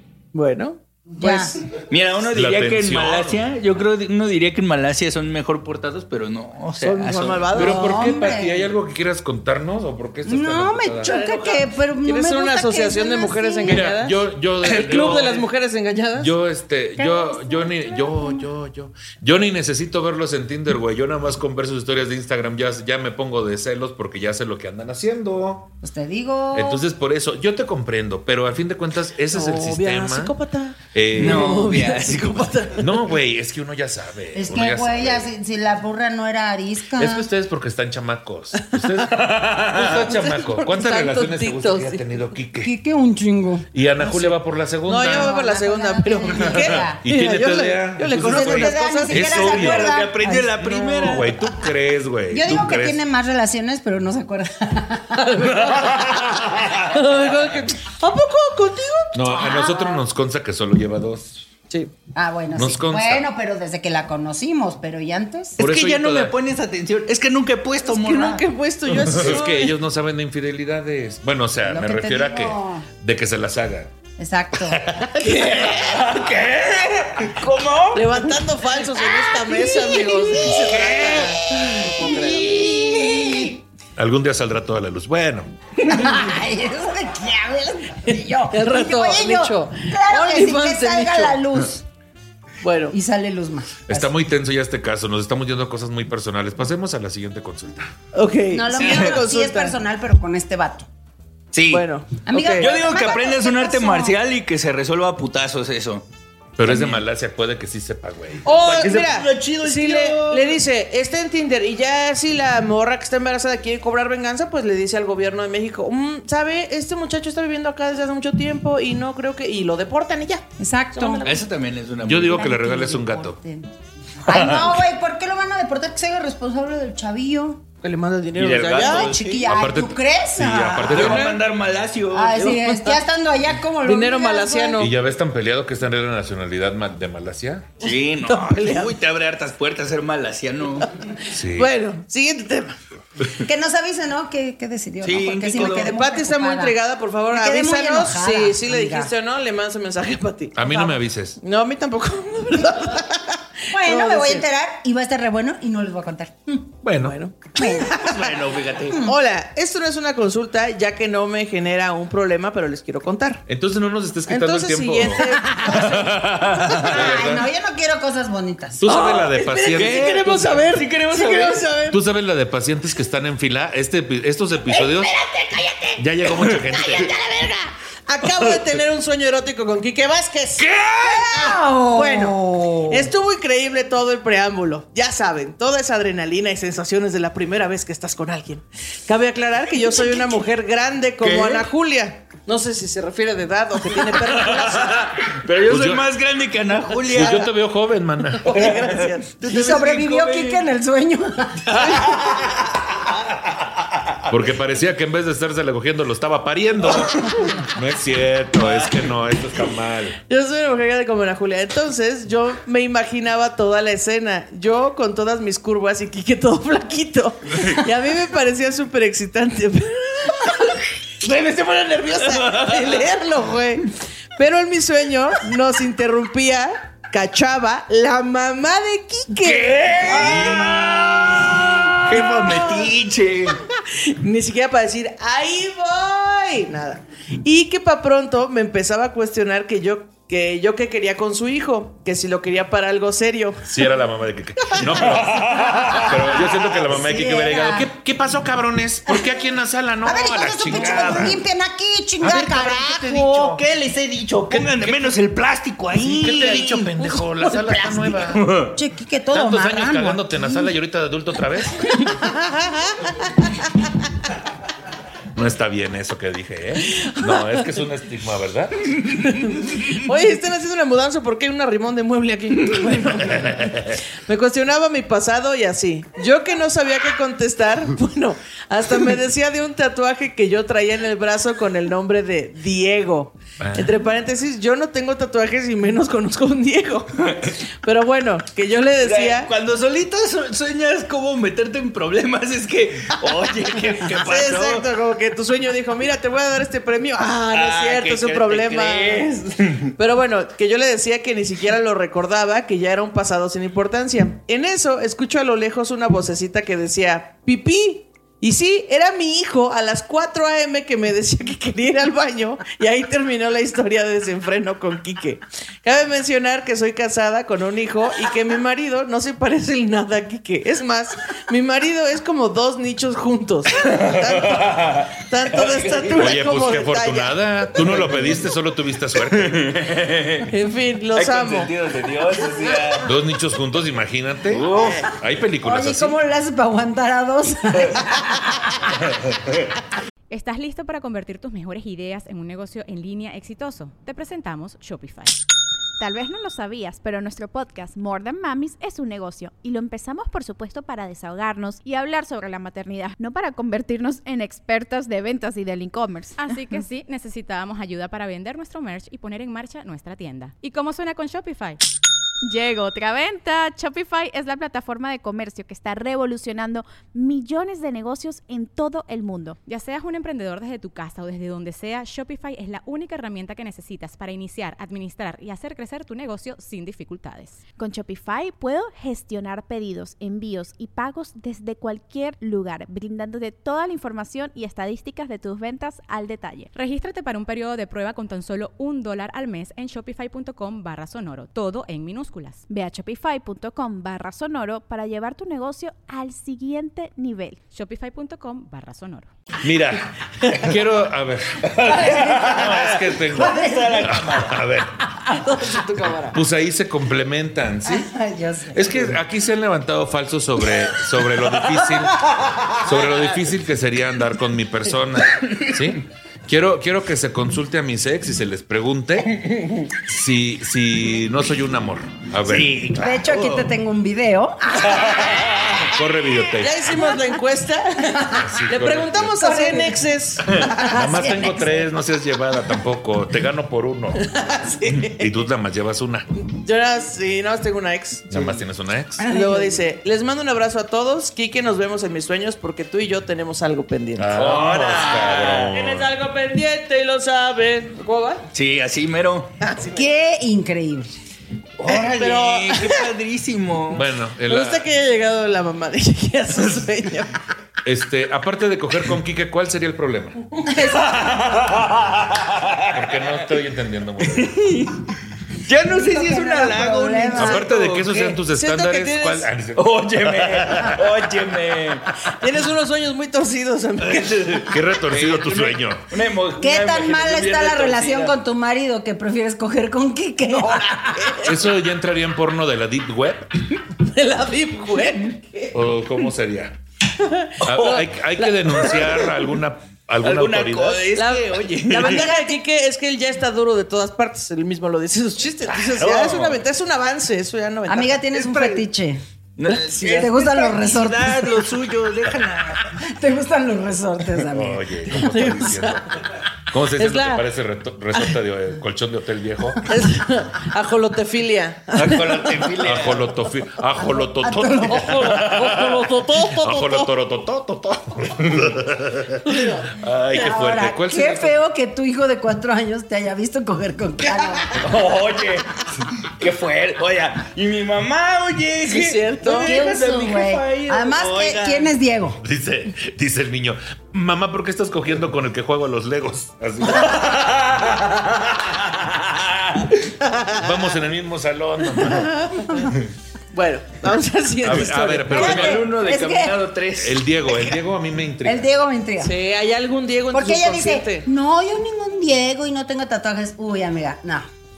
Bueno, Ya. pues Mira, uno La diría que en tensión. Malasia, yo creo que uno diría que en Malasia son mejor portados, pero no. O sea, Ah, son, son malvados. Pero ¿por qué, hombre. Pati? ¿Hay algo que quieras contarnos o por qué estás tan no, me enojada? choca que. Pero no me ¿Quieres ser gusta una que asociación de sean mujeres así. engañadas? Mira, yo, yo el club de las mujeres engañadas. Yo, este, yo, yo ni, yo, yo, yo, yo ni necesito verlos en Tinder, güey. Yo nada más con ver sus historias de Instagram ya, ya me pongo de celos porque ya sé lo que andan haciendo. Pues te digo. Entonces, por eso, yo te comprendo, pero al fin de cuentas, ese es el Novia, sistema. psicópata. Eh, No, Novia, mira, psicópata. No, güey, es que uno ya sabe. es uno que, ya sabe. güey, ya si, si la burra no era arisca. Es que ustedes porque están chamacos. Ustedes, tú estás chamaco. porque ¿Cuántas están relaciones te gusta que tontitos, haya sí. tenido Quique? ¿Qué, qué un chingo. Y Ana Julia va por la No, segunda. yo voy por la No, segunda, no, pero no, ¿qué? no, no. Y tiene yo le, TDA. yo le Entonces, conté no, unas güey. cosas. Ni siquiera Es se obvio. acuerda. Lo que aprendí en la Ay, primera. Güey, tú crees, güey. Yo ¿Tú digo que crees? tiene más relaciones, pero no se acuerda. ¿A poco contigo? No, a nosotros nos consta que solo lleva dos. Sí. Ah, bueno, Nos sí. consta. Bueno, pero desde que la conocimos, pero ¿y antes? Por es eso que ya yo no toda- me pones atención. Es que nunca he puesto, Es que morra. nunca he puesto yo así. Es que ellos no saben de infidelidades. Bueno, o sea, Lo me que te refiero a que digo. de que se las hagan. Exacto. ¿Cómo? Levantando falsos en esta mesa, amigos. Algún día saldrá toda la luz. Bueno, Ay, eso de qué hablas. Y yo. El rato, Y yo, oye, yo, Nicho. Claro que sí, OnlyFans que de salga Nicho. la luz. Bueno. Y sale Luzma. Está muy tenso ya este caso, nos estamos yendo a cosas muy personales. Pasemos a la siguiente consulta. Ok. No, lo sí, mío me sí es consulta. personal, pero con este vato. Sí. Bueno. Amiga, ok. Yo digo que Mándale, aprendas un ¿qué arte pasó? marcial y que se resuelva a putazos eso. Pero es de Malasia, puede que sí sepa, güey. O, Para que se Oh, mira, ponga chido el si tío. le, le dice, está en Tinder y ya si la morra que está embarazada quiere cobrar venganza, pues le dice al gobierno de México, "Mm, ¿sabe? Este muchacho está viviendo acá desde hace mucho tiempo y no creo que... Y lo deportan y ya. Exacto. Eso también es una. Yo muy- digo que le regales un gato. Ay, no, güey, ¿por qué lo van a deportar? Que se haga responsable del chavillo. Que le mandas dinero Y el desde allá. gato, Ay, chiquilla, ay, Aparte- ¿tú crees? Ah. Sí, aparte Te te va a va- mandar malacio. Ay, sí, Ah, es, ya estando allá como lo Dinero digas, malasiano. Y ya ves tan peleado que están en la nacionalidad ma- de Malasia. Sí, no. Uy, te abre hartas puertas ser malaciano. Sí. Bueno, siguiente tema. güey. Que nos avisen, ¿no? ¿Qué, qué decidió? Sí, ¿no? Porque ¿en sí qué me color? quedé muy Pati está muy preocupada. entregada, por favor, Me quedé muy avísanos. enojada, Si sí, le amiga. dijiste o no, le mandas un mensaje a Pati. A mí no me avises. No, a mí tampoco, ¿verdad? Bueno, No, me no voy a sé. enterar y va a estar re bueno y no les voy a contar. Bueno. Bueno. bueno, fíjate. Hola, esto no es una consulta ya que no me genera un problema, pero les quiero contar. Entonces no nos estés quitando Entonces, el tiempo. siguiente. Ay, verdad. no, yo no quiero cosas bonitas. Tú sabes la de Sí pacientes. queremos saber. Sí queremos saber. Tú sabes la de pacientes que están en fila. Este, epi- estos episodios. cállate! Ya llegó mucha gente. Acabo de tener un sueño erótico con Quique Vázquez. ¿Qué? Bueno, estuvo increíble todo el preámbulo. Ya saben, toda esa adrenalina y sensaciones de la primera vez que estás con alguien. Cabe aclarar que yo soy una mujer grande como ¿Qué? Ana Julia. No sé si se refiere de edad o que tiene perro. Pero yo Pues soy yo- más grande que Ana Pues yo Julia. te veo joven, mana. Gracias. Y sobrevivió Kike en el sueño. Porque parecía que en vez de estársele cogiendo lo estaba pariendo. No es cierto, es que no, esto está mal. Yo soy una mujer grande como Ana Julia. Entonces, yo me imaginaba toda la escena. Yo con todas mis curvas y Quique todo flaquito. Y a mí me parecía súper excitante. Güey, me estoy poniendo nerviosa de leerlo, güey. Pero en mi sueño nos interrumpía, cachaba, la mamá de Quique. Jefa metiche. Ni siquiera para decir, ahí voy. Nada. Y que para pronto me empezaba a cuestionar que yo, que yo qué quería con su hijo, que si lo quería para algo serio. Sí, era la mamá de Kike. No, pero, pero yo siento que la mamá de Sí Kike hubiera era. llegado. ¿Qué, qué pasó, cabrones? ¿Por qué aquí en la sala no? A ver, A hijos de la su pinche chingada. madre, limpien aquí, chingada, carajo. Carajo, ¿qué les he dicho? Pongan de menos el plástico ahí. ¿Qué te he dicho, pendejo? La sala está nueva. Che, Kike, todo Tantos años marrano. cagándote en la sala y ahorita de adulto otra vez. No está bien eso que dije, ¿eh? No, es que es un estigma, ¿verdad? Oye, están haciendo una mudanza porque hay un arrimón de mueble aquí. Bueno. me cuestionaba mi pasado y así. Yo que no sabía qué contestar, bueno, hasta me decía de un tatuaje que yo traía en el brazo con el nombre de Diego. Entre paréntesis, yo no tengo tatuajes y menos conozco a un Diego. Pero bueno, que yo le decía. Cuando solito su- sueñas cómo meterte en problemas, es que, oye, ¿qué, qué Sí, pasó? "Ah, exacto, como que tu sueño dijo, mira, te voy a dar este premio. Ah, no Ah, es cierto, ¿qué es un cre- te problema. crees? Pero bueno, que yo le decía que ni siquiera lo recordaba, que ya era un pasado sin importancia. En eso, escucho a lo lejos una vocecita que decía, pipí. Y sí, era mi hijo a las 4 a.m. que me decía que quería ir al baño y ahí terminó la historia de desenfreno con Quique. Cabe mencionar que soy casada con un hijo y que mi marido no se parece en nada a Quique. Es más, mi marido es como dos nichos juntos. Tanto, tanto de estatura Oye, pues como qué de talla. afortunada. Tú no lo pediste, solo tuviste suerte. En fin, Hay los amo. consentidos de Dios, o sea. Dos nichos juntos, imagínate. Hay películas Oye, así. ¿cómo le haces para aguantar a dos? ¿Estás listo para convertir tus mejores ideas en un negocio en línea exitoso? Te presentamos Shopify. Tal vez no lo sabías, pero nuestro podcast More Than Mamis es un negocio y lo empezamos por supuesto para desahogarnos y hablar sobre la maternidad, no para convertirnos en expertas de ventas y del e-commerce. Así que sí, necesitábamos ayuda para vender nuestro merch y poner en marcha nuestra tienda. ¿Y cómo suena con Shopify? Llegó otra venta. Shopify es la plataforma de comercio que está revolucionando millones de negocios en todo el mundo. Ya seas un emprendedor desde tu casa o desde donde sea, Shopify es la única herramienta que necesitas para iniciar, administrar y hacer crecer tu negocio sin dificultades. Con Shopify puedo gestionar pedidos, envíos y pagos desde cualquier lugar, brindándote toda la información y estadísticas de tus ventas al detalle. Regístrate para un periodo de prueba con tan solo un dólar al mes en shopify.com barra sonoro, todo en minúscula. minúsculas. Ve a shopify.com barra sonoro para llevar tu negocio al siguiente nivel. Shopify.com barra sonoro. Mira, quiero. A ver. No, es que tengo. A ver. tu cámara? Pues ahí se complementan, ¿sí? Yo sé. Es que aquí se han levantado falsos sobre, sobre lo difícil, sobre lo difícil que sería andar con mi persona, ¿sí? Quiero, quiero que se consulte a mis ex y se les pregunte si, si no soy un amor. A ver, Sí, claro. Ah, De hecho, aquí te tengo un video. corre videotape. Ya hicimos la encuesta. Sí, Le correcto. preguntamos a 100 exes. Nada más tengo tres, no seas llevada tampoco. Te gano por uno. Y tú nada más llevas una. Yo era, sí, nada más tengo una ex. Nada más tienes una ex. Y luego dice, les mando un abrazo a todos. Kike, nos vemos en mis sueños porque tú y yo tenemos algo pendiente. Ah. Ahora, Tienes algo pendiente y lo sabes. ¿Cómo va? Sí, así mero. Qué increíble. Órale, Pero- qué padrísimo. Bueno, el- Me gusta que haya llegado la mamá de Kike a su sueño. este, aparte de coger con Quique, ¿cuál sería el problema? Ah, Porque no estoy entendiendo muy bien. Ya no sé si es un halago. un Problema. insulto Aparte de o que esos qué. sean tus Siento que estándares, tienes- Oh. ¿cuál? Ah, dice, Óyeme, óyeme. Tienes unos sueños muy torcidos, amiga. Qué retorcido tu sueño. Una emo- ¿Qué una tan imaginación mala bien está la retorcida. relación con tu marido que prefieres coger con Kike? ¿Eso ya entraría en porno de la Deep Web? De la Deep Web. ¿O cómo sería? Ah, Hay, hay que denunciar a alguna, alguna, alguna autoridad. cosa? Es La- que, oye. La ventaja de Kike es que él ya está duro de todas partes. Él mismo lo dice en sus chistes. Dices, ya es una ventaja, es un avance. Eso ya no ventaja. Amiga, tienes Es un pre- fetiche. No, sí, ¿Te es gustan los tranquilidad, resortes? Lo suyo, déjala. Te gustan los resortes, amiga. Oye, ¿cómo estás diciendo? ¿Cómo se dice Es lo la- que parece reto- resorte de eh, colchón de hotel viejo? Es ajolotefilia. Ajolotefilia. Ajolotofi... Ajolototó. Ajolotorototototó. Ay, qué fuerte. Ahora, ¿Cuál qué sería tu- feo que tu hijo de cuatro años te haya visto coger con Caro. Oye, qué fuerte. Oye, y mi mamá, oye, Sí, que- es cierto. no ¿Qué dejas a oso, mi güey? jefa ahí. Además, ¿qué- Oigan. ¿quién es Diego? Dice, dice el niño, mamá, ¿por qué estás cogiendo con el que juego a los Legos? Así. Vamos en el mismo salón. mamá. Bueno, vamos a A siguiente ver, a historia. ver, pero Oigan, Espérate. el uno de Es que- caminado tres. el Diego, el Diego a mí me intriga. El Diego me intriga. Sí, hay algún Diego en Porque tu ella dice, subconsciente. no, yo ningún Diego y no tengo tatuajes. Uy, amiga, no.